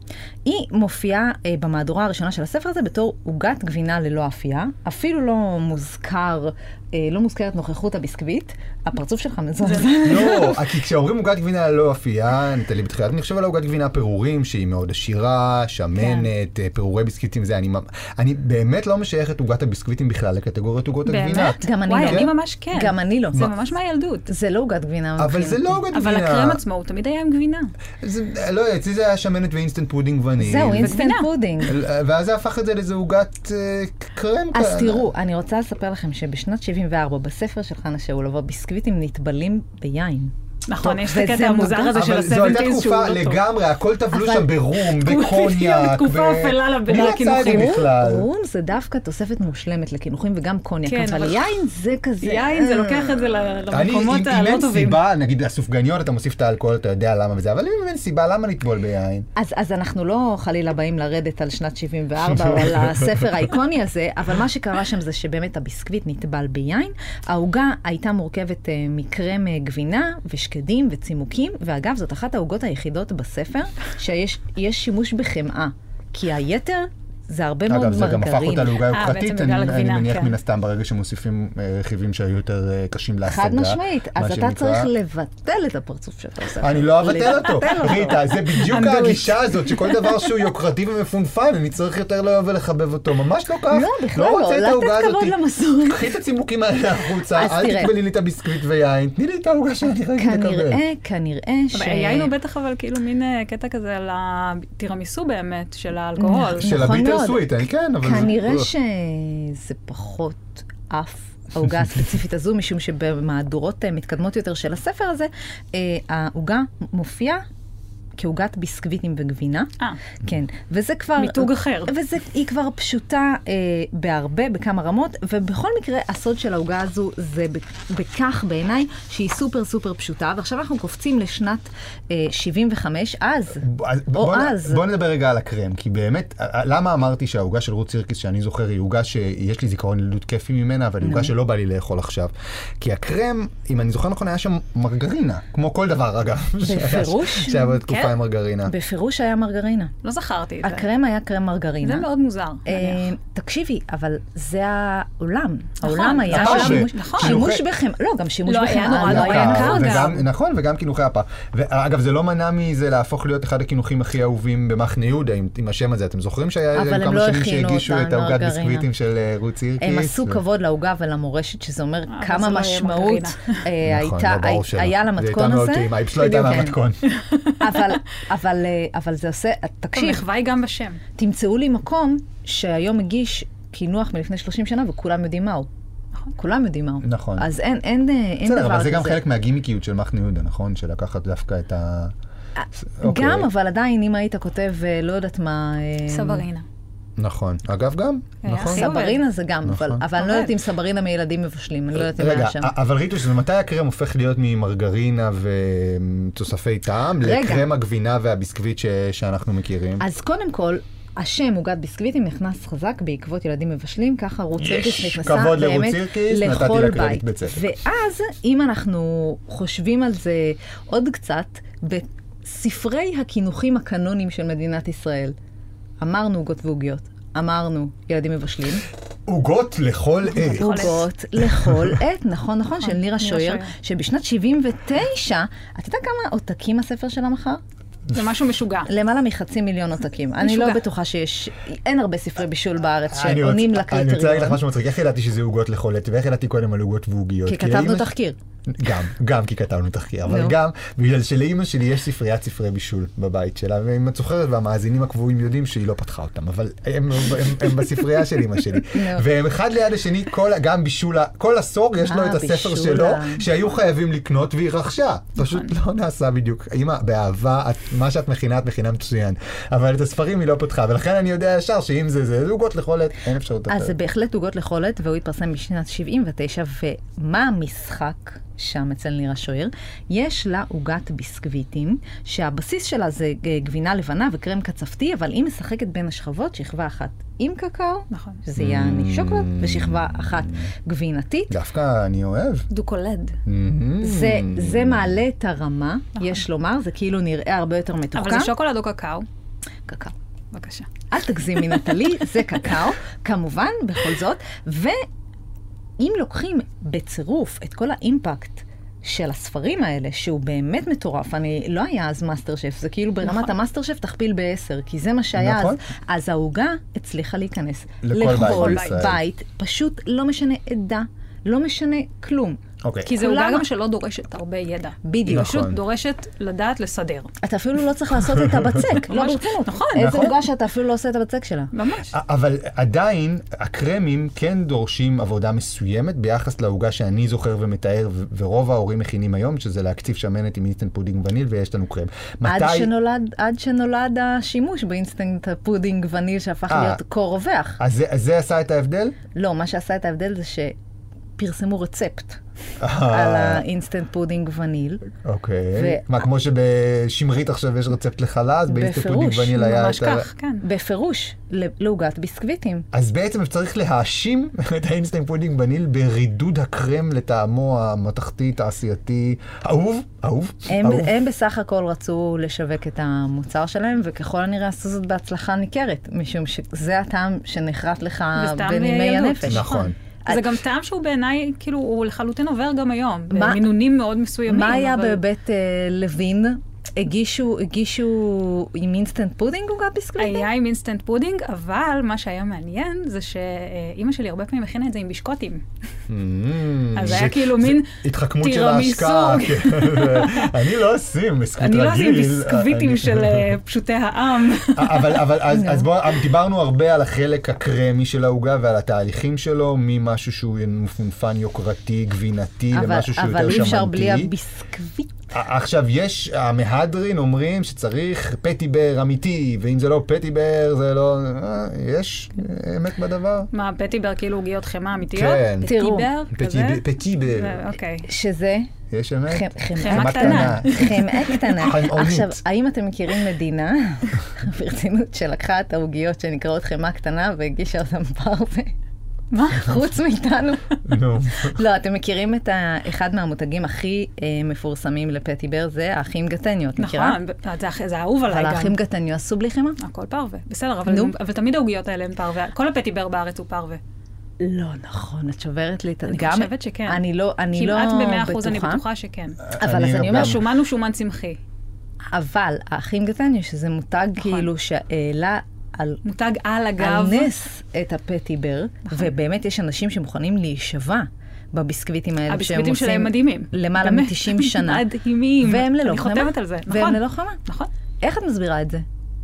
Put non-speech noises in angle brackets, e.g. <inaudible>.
היא מופיעה אה, במהדורה הראשונה של הספר הזה בתור עוגת גבינה ללא אפייה. אפילו לא מוזכר, אה, לא מוזכרת נוכחות הביסקוויט. הפרצוף שלך מזועזע. לא, <laughs> כי כשאומרים עוגת גבינה לא אפייה, נטלי, בתחילת אני חושב על עוגת גבינה פירורים, שהיא מאוד עשירה, שמנת, כן. אה, פירורי ביסקיטים, זה, אני ממ- אני באמת לא משייך את עוגת הביסקוויטים בכלל לקטגוריית עוגות הגבינה. באמת? גם אני וואי, לא. אני ממש כן. גם אני לא. זה ממש מהילדות. זה לא עוגת גבינה. אבל זה מבחינתי. לא עוגת אוקיי, אבל גבינה. הקרם עצמו הוא תמיד היה עם גבינה. זה- לא, אצלי זה היה שמנת ואינסטנט פודינג וניל. זהו, אינסטנט וגבינה. <laughs> פודינג. ואז זה הפך את זה לאיזה עוגת אה, קרם כאן. אז תראו, אני רוצה לספר לכם שבשנת 74, בספר של חנה שאולוב, הביסקוויטים נתבלים ביין. נכון, יש את וזה הקטע המוזר מוזר. הזה של אבל זו הייתה ה-70's שהוא תקופה לא טוב. לגמרי, הכל טבלו אבל- שם ברום, בדיוק, בקוניאק. תקופה ב- אפלה לבין מי עשה את הקינוחים. זה בכלל? רום זה דווקא תוספת מושלמת לקינוחים וגם קוניאק, כן, אבל אבל- יין זה כזה... יין זה אה. לוקח את זה ל- למקומות אם הלא אין טובים. סיבה, נגיד הסופגניות, אתה מוסיף את האלכוהול, אתה יודע למה וזה, אבל אם אין סיבה, למה לטבול ביין? אז, אז אנחנו לא חלילה באים לרדת על שנת 74 או על הספר האיקוני הזה, אבל מה שקרה שם זה שבאמת הביסקוויט נטבל ביין. העוגה הייתה מורכבת אה, מקרם אה, גבינה ושקדים וצימוקים, ואגב, זאת אחת העוגות היחידות בספר שיש יש שימוש בחמאה, כי היתר זה הרבה מאוד אגב, מרגרינה. זה גם הפך אותה לעוגה אה, בעצם יוקרתית, בגלל אני אני הגבינה, מניח כן. מן הסתם, ברגע שמוסיפים אה, רכיבים שהיו יותר אה, קשים להשגה. חד משמעית. מה אז אתה שנקרא. צריך לבטל את הפרצוף שאתה עושה. אני לא אבטל אותו. ריטה, זה בדיוק Undo it. הגישה הזאת, שכל דבר שהוא יוקרתי ומפונפן, אני צריך יותר לאהוב ולחבב אותו. ממש לא כך. לא, בכלל לא. רוצה את לתת העוגה כבוד הזאת. למסורת. קחי את הצימוקים האלה החוצה, אז אל תראה. תקבלי לי את הביסקוויט ויין, תני לי את העוגה שאני רגע מקבל. כנראה, כנראה ש... אבל היין הוא בטח אבל כאילו מין אה, קטע כזה על הטירמיסו באמת, של האלכוהול. נכון. של הביטר מאוד. סוויט, אני כן, אבל... זה- כנראה לא. שזה פחות עף. העוגה הספציפית הזו, משום שבמהדורות אה, מתקדמות יותר של הספר הזה, אה, העוגה מופיעה כעוגת ביסקוויטים וגבינה. אה, כן, וזה כבר... מיתוג אחר. והיא כבר פשוטה אה, בהרבה, בכמה רמות, ובכל מקרה, הסוד של העוגה הזו זה ב- בכך בעיניי שהיא סופר סופר פשוטה, ועכשיו אנחנו קופצים לשנת אה, 75, אז. ב- אז או בוא נ- אז. בוא נדבר רגע על הקרם, כי באמת, א- א- למה אמרתי שהעוגה של רות סירקיס שאני זוכר היא עוגה שיש לי זיכרון ילדות כיפי ממנה, אבל היא Mm. עוגה שלא בא לי לאכול עכשיו. כי הקרם, אם אני זוכר נכון, היה שם מרגרינה, כמו כל דבר אגב. <laughs> שהיה- בפירוש. שהיה בתקופה כן. עם מרגרינה. בפירוש היה מרגרינה. לא זכרתי את זה. הקרם היה קרם מרגרינה. זה מאוד מוזר. אה, נניח. תקשיבי, אבל זה העולם. נכון, העולם היה נכון. שימוש- נכון. שימוש נכון. בחמאה, לא, גם שימוש לא, היה בחמאה נורא לא נורא היה יקר יקר. גם. וגם- נכון, וגם קינוחי הפח. ואגב, זה לא מנע מזה להפוך להיות אחד הקינוחים הכי אהובים במחנה יהודה, עם- עם השם הזה. אתם זוכרים שהיה אבל הם כמה לא שנים הכינו שהגישו אותה, את העוגת מרגרינה. ביסקוויטים של אה, רות סירקיס? הם עשו ו- כבוד לעוגה ולמורשת, שזה אומר אבל כמה זה לא יהיה משמעות מרגרינה. אה, נכון, הייתה, לא, ברור שלא. היה זה הייתה למתכון מאוד הזה. טעימה, היא פשוט לא הייתה בדיוק, כן. מהמתכון. <laughs> אבל- אבל, אה, אבל זה עושה, טוב, תקשיב, אה, מחווה היא גם בשם. תמצאו לי מקום שהיום מגיש קינוח מלפני 30 שנה וכולם יודעים מהו. כולם יודעים מהו. נכון. אז אין, אין, אה, אין דבר כזה. בסדר, אבל זה גם חלק מהגימיקיות של מחנה יהודה, נכון? של לקחת דווקא את ה... אוקיי. אה, גם, אבל עדיין, אם היית כותב, אה, לא יודעת מה... אה, סברינה. נכון. אגב, גם. כן. היה נכון. הכי עובד. סברינה זה גם, אבל נכון. אבל אני לא יודעת עובד. אם סברינה מילדים מבשלים, אני לא יודעת אם רגע, אה, היה שם. אבל ריטוש, זה מתי הקרם הופך להיות ממרגרינה ותוספי טעם רגע. לקרם הגבינה והביסקוויט ש- שאנחנו מכירים? אז קודם כל... השם עוגת ביסקוויטים נכנס חזק בעקבות ילדים מבשלים, ככה רות יש. סירקיס נכנסה כבוד לרות באמת סירקיס, נתתי לה לכל קרדיט בית. בצדק. ואז, אם אנחנו חושבים על זה עוד קצת, בספרי הקינוחים הקנונים של מדינת ישראל, אמרנו עוגות ועוגיות, אמרנו, ילדים מבשלים. עוגות לכל עת. לכל עת. אה, עוגות לכל עת, נכון, נכון, של נירה נירה שויר, שויר. שבשנת 79, אתה יודע כמה עותקים הספר שלה מכר? זה אה, משהו משוגע. למעלה מחצי מיליון עותקים. אני לא משוגע. בטוחה שיש, אין הרבה ספרי בישול בארץ אני רוצה- שעונים אני רוצה להגיד לך לקריטריון. משהו מצחיק, איך ידעתי שזה עוגות לכל עת, ואיך ידעתי קודם על עוגות ועוגיות? כי כתבנו לאמא- תחקיר. גם, גם כי כתבנו תחקיר, אבל נו. גם בגלל שלאימא שלי יש ספריית ספרי בישול בבית שלה, ואם את זוכרת, והמאזינים הקבועים יודעים שהיא לא פתחה אותם, אבל הם, הם, הם בספרייה של אימא שלי. והם אחד ליד השני, כל, גם בישול, ה- כל עשור יש לו אה, את הספר בישול שלו, ה- נכון. שהיו חייבים לקנות והיא רכשה. פשוט לא נעשה בדיוק. אימא, באהבה, את, מה שאת מכינה, את מכינה מצוין. אבל את הספרים היא לא פתחה, ולכן אני יודע ישר שאם זה זה, זה עוגות לכל עת, אין אפשרות אז זה אחרת. בהחלט עוגות לכל עת, והוא התפרסם בשנת 79, ומה המשחק שם אצל נירה שוער? יש לה עוגת ביסקוויטים, שהבסיס שלה זה אה, גבינה לבנה וקרם קצפתי, אבל היא משחקת בין השכבות, שכבה אחת עם קקאו, נכון. שזה יעני שוקולד, ושכבה אחת גבינתית. דווקא אני אוהב. דוקולד. זה, זה מעלה את הרמה, יש לומר, זה כאילו נראה הרבה יותר מתוחכם. נכון. אבל זה שוקולד או קקאו? קקאו. בבקשה. אל תגזימי, נטלי, זה קקאו, כמובן, בכל זאת. ואם לוקחים בצירוף את כל האימפקט של הספרים האלה, שהוא באמת מטורף, אני, לא היה אז מאסטר שף, זה כאילו ברמת נכון. המאסטר שף תכפיל בעשר, כי זה מה שהיה נכון. אז. אז העוגה הצליחה להיכנס לכל בית בישראל. בית, פשוט לא משנה עדה, לא משנה כלום. אוקיי. כי זה למה? עוגה גם שלא דורשת הרבה ידע. בדיוק. היא פשוט נכון. דורשת לדעת לסדר. אתה אפילו לא צריך לעשות את הבצק, לא ממש, ברצינות. נכון. איזה נכון. עוגה שאתה אפילו לא עושה את הבצק שלה. ממש. אבל עדיין, הקרמים כן דורשים עבודה מסוימת ביחס לעוגה שאני זוכר ומתאר, ו- ורוב ההורים מכינים היום, שזה להקציב שמנת עם אינסטנט פודינג וניל, ויש לנו קרם. עד מתי... שנולד, עד שנולד השימוש באינסטנט הפודינג וניל שהפך אה. להיות קור רווח. אז זה, אז זה עשה את ההבדל? לא, מה שעשה את ההבדל זה שפרסמו רצפט על אה, האינסטנט פודינג וניל. אוקיי. ו- מה, כמו שבשמרית עכשיו יש רצפט לחלה, אז באינסטנט בפירוש, פודינג וניל היה... ממש את ה- כך, כן. בפירוש, ל- לעוגת ביסקוויטים. אז בעצם צריך להאשים <laughs> את האינסטנט פודינג וניל ברידוד הקרם לטעמו המתכתי, תעשייתי, אהוב, אהוב, הם, אהוב. הם בסך הכל רצו לשווק את המוצר שלהם, וככל הנראה עשו זאת בהצלחה ניכרת, משום שזה הטעם שנחרט לך וזה טעם אה, בנימי לילדות. הנפש. נכון. אה, זה גם טעם שהוא בעיניי, כאילו, הוא לחלוטין עובר גם היום. מה- במינונים מאוד מסוימים. מה היה אבל- בבית אה, לוין? הגישו, הגישו עם אינסטנט פודינג עוגת ביסקוויטים? היה עם אינסטנט פודינג, אבל מה שהיה מעניין זה שאימא שלי הרבה פעמים הכינה את זה עם בישקוטים. אז Mm. זה- היה כאילו זה מין התחכמות של טירמיסו. ההשקעה. כן. <laughs> אני לא עושים ביסקוויט אני רגיל. לא עושים ביסקוויטים אני- של אה, פשוטי העם. <laughs> אבל אבל <laughs> אז- נו. אז בואו, דיברנו הרבה על החלק הקרמי של העוגה ועל התהליכים שלו, ממשהו שהוא מפונפן יוקרתי, גבינתי, למשהו שהוא יותר אבל שמנתי. אי אפשר בלי הביסקוויט. עכשיו, יש, המהדרין אומרים שצריך פטיבר אמיתי, ואם זה לא פטיבר, זה לא... אה, יש כן. אמת בדבר? מה, פטיבר כאילו עוגיות חמאה אמיתיות? כן. תראו, פטיבר? אה, כזה? פטיבר- פטיבר, זה- אוקיי. שזה יש אמת? חמ- חמאה חמאה קטנה. חמאה קטנה. חמאונית. עכשיו, האם אתם מכירים מדינה, <laughs> ברצינות, שלקחה את העוגיות שנקראות חמאה קטנה והגישה אותן ברבה? מה? חוץ מאיתנו. נו. לא, אתם מכירים את ה- אחד מהמותגים הכי אה, מפורסמים לפטי בר, זה האחים גטניו, את מכירה? נכון, ב- זה אח- זה אהוב עליי אבל האחים גם. גטניו עשו בלי חמאה? הכל פרווה, בסדר, אבל נו. אבל תמיד העוגיות האלה הן פרווה. כל הפטיבר בארץ הוא פרווה. לא נכון, את שוברת לי את... אני גם- חושבת שכן. אני לא אני לא כמעט בטוחה. לא. ב-100% אני בטוחה שכן. אבל אז אני גם- אומרת, השומן הוא שומן צמחי. אבל האחים גטניו, שזה מותג נכון. כאילו שהעלה על, מותג על על הגב. נס את הפטיבר, נכון. ובאמת יש אנשים שמוכנים להישבע בביסקוויטים האלה שהם הביסקוויטים עושים שלהם מדהימים. למעלה באמת. <laughs> מ-90 שנה. מדהימים. והם ללא אני חמאה. חותמת על זה, והם נכון. ללא חמאה. נכון. איך את מסבירה את זה?